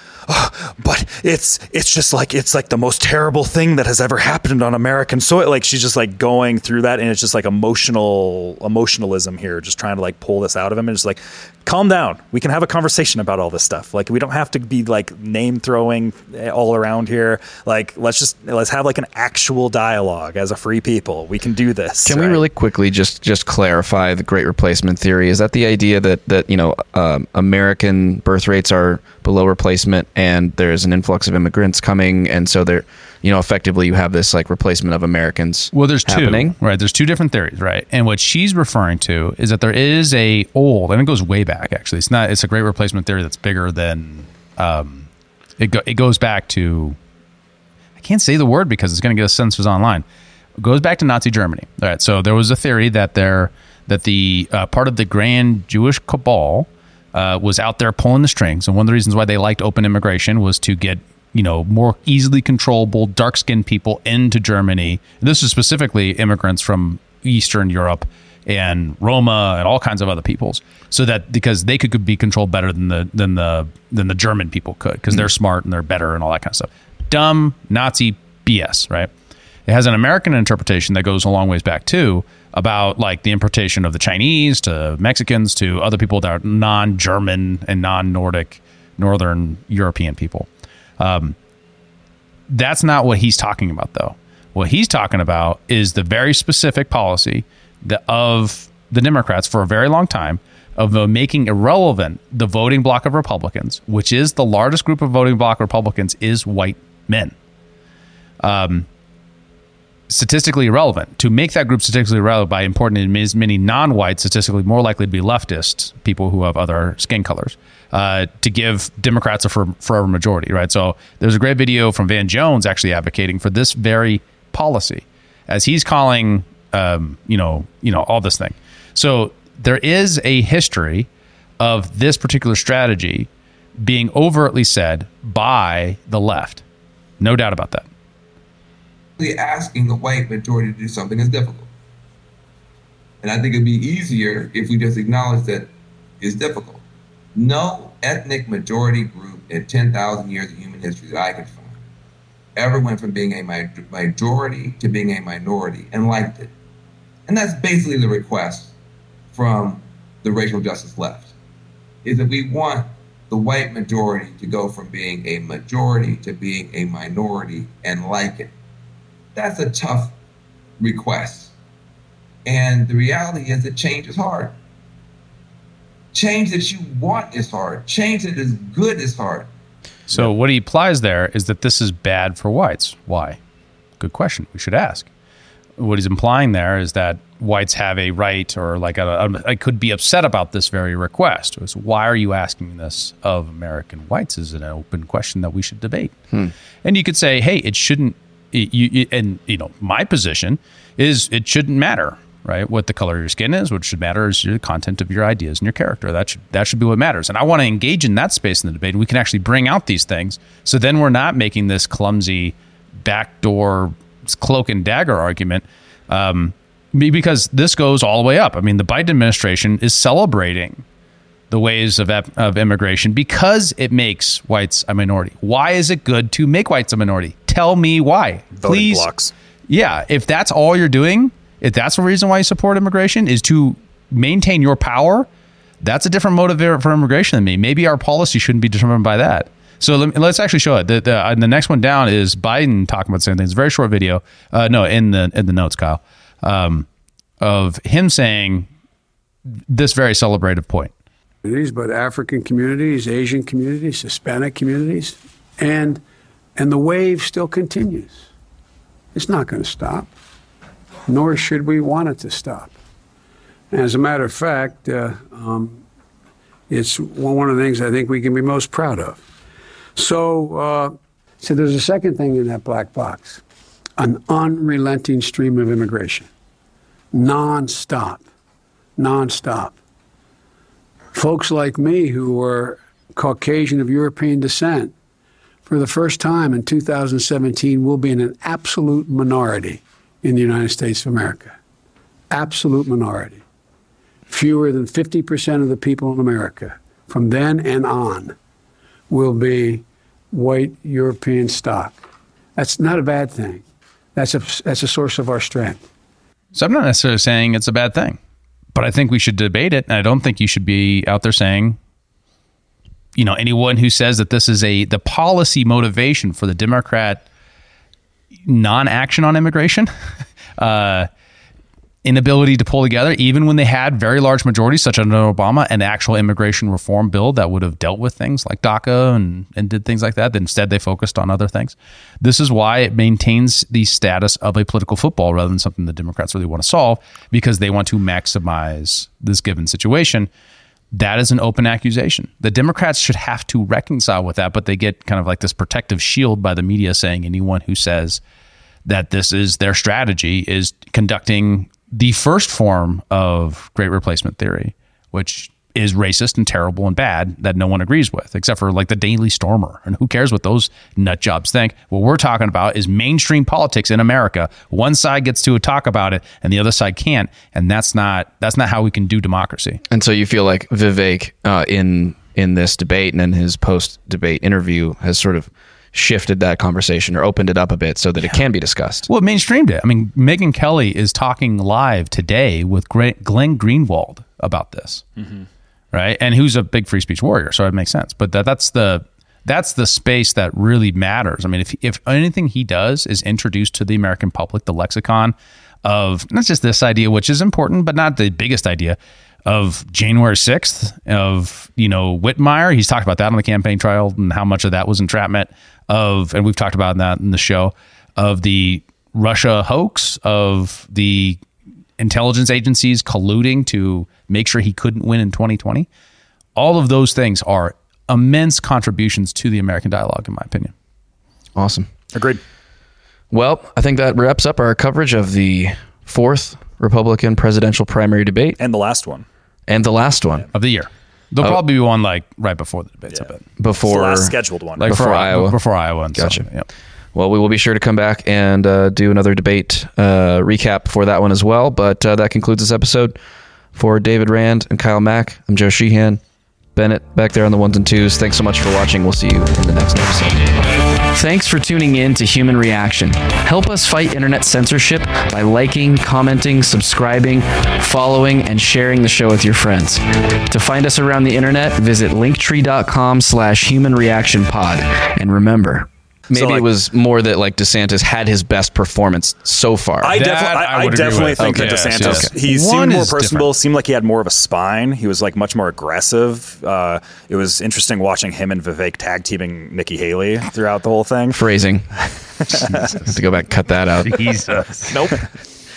"Oh, but it's it's just like it's like the most terrible thing that has ever happened on American soil. Like she's just like going through that, and it's just like emotional emotionalism here, just trying to like pull this out of him, and just like calm down. We can have a conversation about all this stuff. Like we don't have to be like name throwing all around here. Like let's just let's have like an actual dialogue as a free people. We can do this. Can we really quickly just just clarify the Great Replacement theory? Is that the idea that that you know um, American birth rates are below replacement, and there's an influx of immigrants coming, and so they're you know effectively you have this like replacement of Americans. Well, there's happening. two, right? There's two different theories, right? And what she's referring to is that there is a old, and it goes way back. Actually, it's not. It's a great replacement theory that's bigger than. Um, it go, it goes back to. I can't say the word because it's going to get us censors online. It goes back to Nazi Germany. All right, so there was a theory that there that the uh, part of the grand Jewish cabal uh, was out there pulling the strings, and one of the reasons why they liked open immigration was to get you know more easily controllable dark skinned people into Germany. And this is specifically immigrants from Eastern Europe and Roma and all kinds of other peoples, so that because they could be controlled better than the than the than the German people could because they're mm. smart and they're better and all that kind of stuff. Dumb Nazi BS, right? It has an American interpretation that goes a long ways back too about like the importation of the Chinese to Mexicans to other people that are non-German and non-Nordic, Northern European people. Um, that's not what he's talking about, though. What he's talking about is the very specific policy of the Democrats for a very long time of making irrelevant the voting block of Republicans, which is the largest group of voting block Republicans, is white men. Um, statistically irrelevant. To make that group statistically relevant by importing as many non-white, statistically more likely to be leftists, people who have other skin colors, uh, to give Democrats a forever majority, right? So there's a great video from Van Jones actually advocating for this very policy, as he's calling, um, you know, you know, all this thing. So there is a history of this particular strategy being overtly said by the left, no doubt about that. Really asking the white majority to do something is difficult. And I think it'd be easier if we just acknowledge that it's difficult. No ethnic majority group in 10,000 years of human history that I could find ever went from being a majority to being a minority and liked it. And that's basically the request from the racial justice left, is that we want the white majority to go from being a majority to being a minority and like it. That's a tough request. And the reality is that change is hard. Change that you want is hard. Change that is good is hard. So what he implies there is that this is bad for whites. Why? Good question. We should ask. What he's implying there is that whites have a right, or like a, a, I could be upset about this very request. So why are you asking this of American whites? Is an open question that we should debate. Hmm. And you could say, hey, it shouldn't. You- and you know, my position is it shouldn't matter, right? What the color of your skin is. What should matter is your content of your ideas and your character. That should that should be what matters. And I want to engage in that space in the debate. And we can actually bring out these things. So then we're not making this clumsy backdoor cloak and dagger argument. Um, because this goes all the way up. I mean, the Biden administration is celebrating the ways of, of immigration because it makes whites a minority. Why is it good to make whites a minority? Tell me why. Voting Please. blocks. Yeah, if that's all you're doing, if that's the reason why you support immigration is to maintain your power, that's a different motive for immigration than me. Maybe our policy shouldn't be determined by that. So let, us actually show it. The, the, uh, the next one down is Biden talking about the same thing. It's a very short video. Uh, no, in the in the notes, Kyle, um, of him saying this very celebrative point. Communities, but African communities, Asian communities, Hispanic communities, and and the wave still continues. It's not going to stop, nor should we want it to stop. As a matter of fact, uh, um, it's one of the things I think we can be most proud of. So, uh, so there's a second thing in that black box an unrelenting stream of immigration, non-stop, non-stop. Folks like me who were Caucasian of European descent, for the first time in 2017, we'll be in an absolute minority in the United States of America. Absolute minority. Fewer than 50% of the people in America from then and on will be white European stock. That's not a bad thing. That's a, that's a source of our strength. So I'm not necessarily saying it's a bad thing, but I think we should debate it. And I don't think you should be out there saying, you know, anyone who says that this is a the policy motivation for the Democrat non-action on immigration, uh, inability to pull together, even when they had very large majorities, such as under Obama, an actual immigration reform bill that would have dealt with things like DACA and, and did things like that. Instead, they focused on other things. This is why it maintains the status of a political football rather than something the Democrats really want to solve because they want to maximize this given situation. That is an open accusation. The Democrats should have to reconcile with that, but they get kind of like this protective shield by the media saying anyone who says that this is their strategy is conducting the first form of great replacement theory, which is racist and terrible and bad that no one agrees with, except for like the Daily Stormer. And who cares what those nut jobs think? What we're talking about is mainstream politics in America. One side gets to talk about it and the other side can't. And that's not that's not how we can do democracy. And so you feel like Vivek uh, in in this debate and in his post debate interview has sort of shifted that conversation or opened it up a bit so that it can be discussed. Well, it mainstreamed it. I mean, Megyn Kelly is talking live today with Glenn Greenwald about this, mm-hmm. Right? And who's a big free speech warrior, so it makes sense. But that, that's the that's the space that really matters. I mean, if if anything he does is introduced to the American public the lexicon of not just this idea, which is important, but not the biggest idea of January 6th, of, you know, Whitmer. He's talked about that on the campaign trail and how much of that was entrapment of, and we've talked about that in the show, of the Russia hoax, of the intelligence agencies colluding to make sure he couldn't win in 2020. All of those things are immense contributions to the American dialogue, in my opinion. Awesome. Agreed. Well, I think that wraps up our coverage of the fourth Republican presidential primary debate and the last one and the last one of the year. There'll oh. probably be one like right before the debates. Yeah. Before the last scheduled one, like before before Iowa. Before Iowa. And gotcha. So, yep. Well, we will be sure to come back and uh, do another debate uh, recap for that one as well. But uh, that concludes this episode. For David Rand and Kyle Mack, I'm Joe Sheehan. Bennett back there on the ones and twos. Thanks so much for watching. We'll see you in the next episode. Thanks for tuning in to Human Reaction. Help us fight internet censorship by liking, commenting, subscribing, following, and sharing the show with your friends. To find us around the internet, visit linktree.com slash human reaction pod. And remember, Maybe so like, it was more that like DeSantis had his best performance so far. I, defi- I, I, I definitely think okay. that DeSantis okay. he One seemed more personable. Different. Seemed like he had more of a spine. He was like much more aggressive. Uh, it was interesting watching him and Vivek tag teaming Nikki Haley throughout the whole thing. Phrasing. have to go back and cut that out. Jesus. nope.